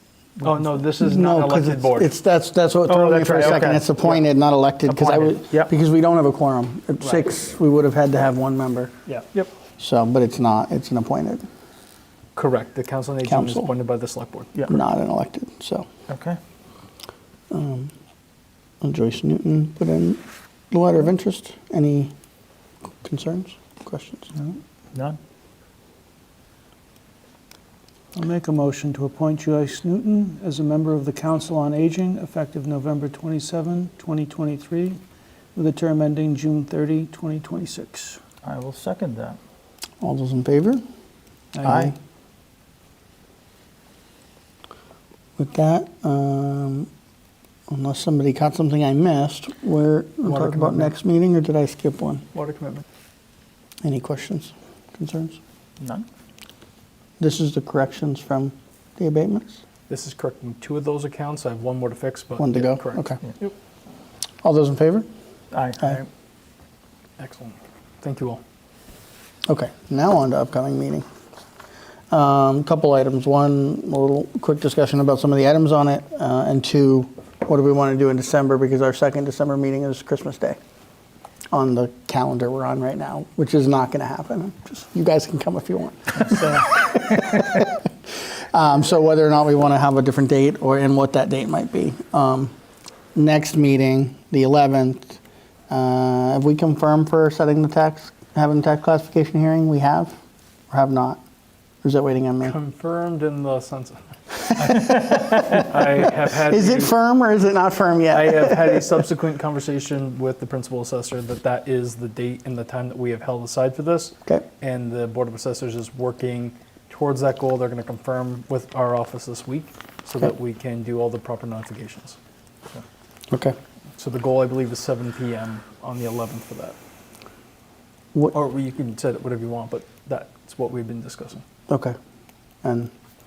Oh, no, this is not No, an because elected it's, board. it's, that's, that's what Oh, threw me that's for a right, second. okay. It's appointed, not elected, because I Appointed, would, yep. because we don't have a quorum. At Right. six, we would have had to have one member. Yeah. Yep. So, but it's not, it's an appointed, Correct. The Council on Aging is Council. appointed by the Select Board. Yeah. not an elected, so. Okay. And Joyce Newton put in the letter of interest. Any concerns, questions? No? None? I'll make a motion to appoint Joyce Newton as a member of the Council on Aging effective November 27, 2023, with a term ending June 30, 2026. I will second that. All those in favor? Aye. With that, um, unless somebody caught something I missed, we're, we'll Water talk about commitment. next meeting, or did I skip one? Water commitment. Any questions, concerns? None? This is the corrections from the abatements? This is correcting two of those accounts. I have one more to fix, but. One to yeah, go? Correct. Okay. Yeah. All those in favor? Aye. Aye. Excellent. Thank you all. Okay, now on to upcoming meeting. Um, Couple items, one, a little quick discussion about some of the items on it, uh, and two, what do we want to do in December, because our second December meeting is Christmas Day on the calendar we're on right now, which is not going to happen. Just You guys can come if you want. So, Um, So whether or not we want to have a different date, or and what that date might be. Um, Next meeting, the 11th, uh, have we confirmed for setting the tax, having the tax classification hearing? We have, or have not? Or is that waiting on me? Confirmed in the sense. I have had. Is a- it firm or is it not firm yet? I uh, have had a subsequent conversation with the principal assessor that that is the date and the time that we have held aside for this. Okay. And the Board of Assessors is working towards that goal. They're going to confirm with our office this week so that Okay. we can do all the proper notifications. Okay. So the goal, I believe, is 7 PM on the 11th for that. What, Or you can set it whatever you want, but that's what we've been discussing. okay. And